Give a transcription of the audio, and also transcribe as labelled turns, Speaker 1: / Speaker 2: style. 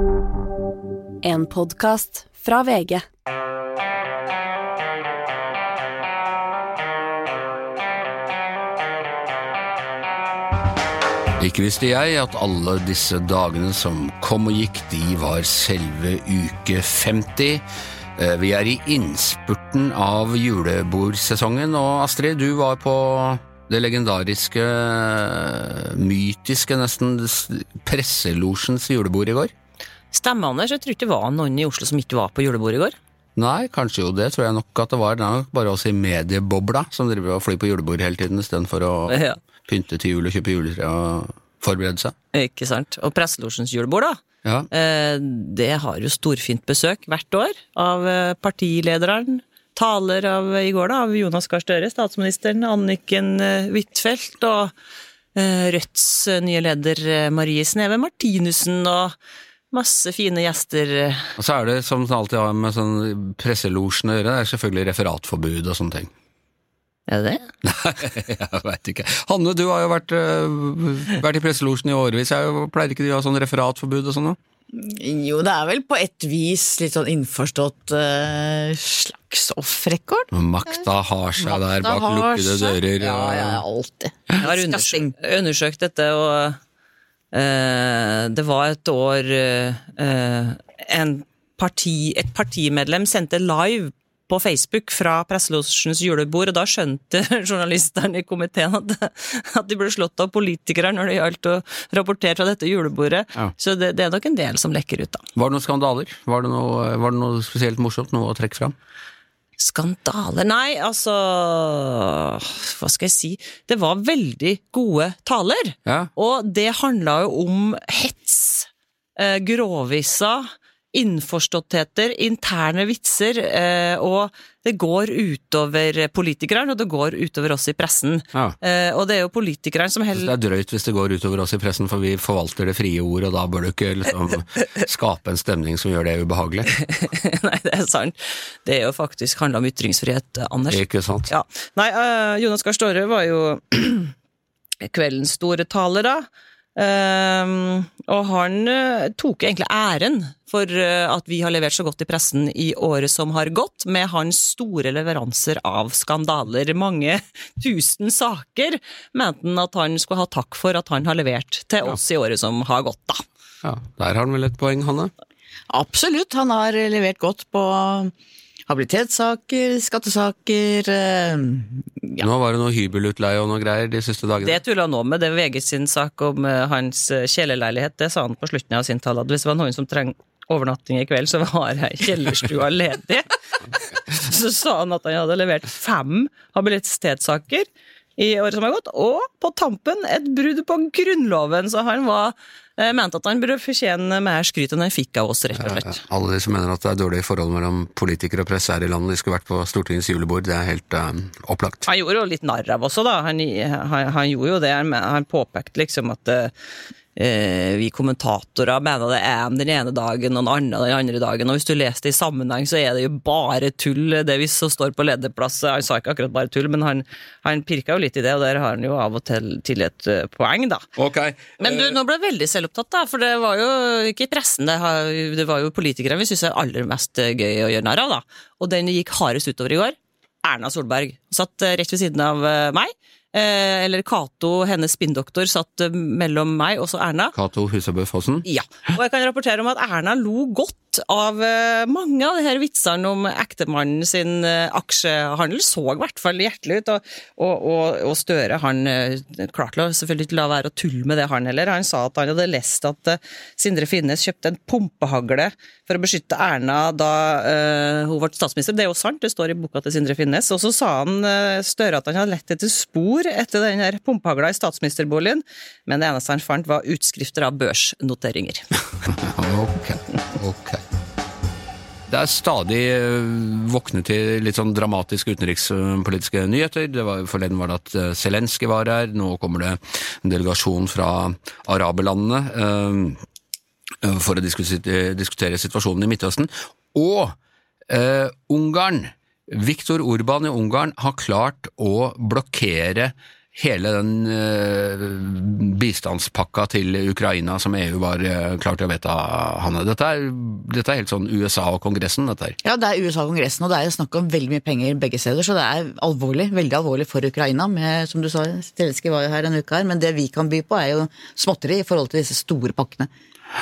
Speaker 1: En podkast fra VG.
Speaker 2: Ikke visste jeg at alle disse dagene som kom og gikk, de var selve uke 50. Eh, Vi er i innspurten av julebordsesongen, og Astrid, du var på det legendariske, mytiske nesten, presselosjens julebord i går?
Speaker 3: Stemmer, Anders. Jeg tror ikke det var noen i Oslo som ikke var på julebord i går.
Speaker 2: Nei, kanskje jo det, tror jeg nok at det var. Det er nok bare oss i mediebobla som driver og flyr på julebord hele tiden, istedenfor å
Speaker 3: Ja.
Speaker 2: pynte til jul og kjøpe juletre og forberede seg.
Speaker 3: Ikke sant? Og Presselosjens julebord, da.
Speaker 2: Ja.
Speaker 3: Eh, Det har jo storfint besøk hvert år av eh, partilederen. Taler av, i går da, av Jonas Gahr Støre, statsministeren, Anniken eh, Huitfeldt og Rødts nye leder Marie Sneve Martinussen og masse fine gjester. eh.
Speaker 2: Og så er det som det alltid har med sånn presselosjen å gjøre, det er selvfølgelig referatforbud og sånne ting.
Speaker 3: Er det det?
Speaker 2: Nei, jeg veit ikke. Hanne, du har jo vært, øh, vært i presselosjen i årevis. Jeg pleier ikke de å ha sånn referatforbud og sånn? noe?
Speaker 4: Jo, det er vel på et vis litt sånn innforstått eh, slags off-rekord.
Speaker 2: Makta har seg der bak lukkede dører.
Speaker 4: Ja,
Speaker 2: og-
Speaker 4: ja, alltid.
Speaker 3: Jeg har undersøkt, undersøkt dette, og eh, det var et år eh, en parti, et partimedlem sendte live på Facebook fra Presselosjens julebord, og da skjønte journalistene i komiteen at, at de ble slått av politikere når det gjaldt å rapportere fra dette julebordet.
Speaker 2: Ja.
Speaker 3: Så det, det er nok en del som lekker ut, da.
Speaker 2: Var det noen skandaler? Var det noe, var det noe spesielt morsomt? Noe å trekke fram?
Speaker 3: Skandaler? Nei, altså Hva skal jeg si? Det var veldig gode taler.
Speaker 2: Ja.
Speaker 3: Og det handla jo om hets, eh, gråvisa, innforståttheter, interne vitser, eh, og det går utover politikeren, og det går utover oss i pressen.
Speaker 2: Ja.
Speaker 3: Eh, og det er jo politikeren som heller
Speaker 2: det er drøyt hvis det går utover oss i pressen, for vi forvalter det frie ord, og da bør du ikke liksom skape en stemning som gjør det ubehagelig.
Speaker 3: Nei, det er sant. Det er jo faktisk handla om ytringsfrihet, Anders.
Speaker 2: Ikke sant?
Speaker 3: Ja. Nei, eh, Jonas Gahr Støre var jo kveldens store taler, da. Um, og han uh, tok egentlig æren for eh, at vi har levert så godt i pressen i året som har gått, med hans store leveranser av skandaler. Mange tusen saker mente han at han skulle ha takk for at han har levert til oss i året som har gått, da.
Speaker 2: Ja, Der har han vel et poeng, Hanne?
Speaker 4: Absolutt, han har levert godt på habilitetssaker, skattesaker eh, ja.
Speaker 2: Nå var det noe hybelutleie og noe greier de siste dagene.
Speaker 3: Det tulla han nå med. Det er VG sin sak om eh, hans kjeleleilighet, kjelerleilighet. Det sa han på slutten av sin tale, hvis det var noen som trenger overnatting i kveld, så var ei kjellerstua ledig. Så sa han at han hadde levert fem habilitetssaker i året som har gått, og på tampen et brudd på Grunnloven, så han var eh, mente at han burde fortjene mer skryt enn han fikk av oss, rett og slett.
Speaker 2: Alle de som mener at det er dårlig forhold mellom politikere og presse her i landet, de skulle vært på Stortingets julebord, det er helt eh, opplagt.
Speaker 3: Han gjorde jo litt narr av også, da. Han, han, han gjorde jo det. Han, han påpekte liksom at eh, vi kommentatorer mener det er den ene dagen og den andre den andre dagen. Og hvis du leser det i sammenheng, så er det jo bare tull, det hvis som står på lederplass. Han sa ikke akkurat bare tull, men han, han pirka jo litt i det, og der har han jo av og til, til et eh, poeng, da.
Speaker 2: Okay.
Speaker 3: Men du, nå ble jeg veldig selvopptatt, da, for det var jo ikke i pressen, det, det var jo politikerne vi syns er aller mest eh, gøy å gjøre narr av, da. Og den gikk hardest utover i går, Erna Solberg, satt eh, rett ved siden av eh, meg. Eh, eller Cato, hennes spinndoktor, satt eh, mellom meg og så Erna.
Speaker 2: Cato Husabø Fossen.
Speaker 3: Ja, og jeg kan rapportere om at Erna lo godt av eh, mange av de her vitsene om ektemannen sin eh, aksjehandel. Så i hvert fall hjertelig ut. Og, og, og, og Støre han eh, klarte selvfølgelig ikke la være å tulle med det, han heller. Han sa at han hadde lest at Sindre Finnes kjøpte en pumpehagle for å beskytte Erna da uh, hun ble statsminister. Det er jo sant, det står i boka til Sindre Finnes. Og så sa han uh, Støre at han hadde lett etter spor etter den her pumpehagla i statsministerboligen, men det eneste han fant var utskrifter av børsnoteringer.
Speaker 2: Ok, ok. Det er stadig våkne våknet til litt sånn dramatiske utenrikspolitiske nyheter. Var, forleden var det at eh, Zelenskyj var her, nå kommer det en delegasjon fra araberlandene eh, for å diskutere situasjonen i Midtøsten. Og eh, Ungarn, Viktor Urban i Ungarn har klart å blokkere hele den eh, bistandspakka til Ukraina som EU var eh, klar til å vedta, Hanne. Dette er, dette er helt sånn USA og Kongressen, dette her.
Speaker 4: Ja, det er USA og Kongressen, og det er snakk om veldig mye penger begge steder, så det er alvorlig, veldig alvorlig for Ukraina. Med, som du sa, Zelenskyj var jo her en uke her, men det vi kan by på er jo småtteri i forhold til disse store pakkene.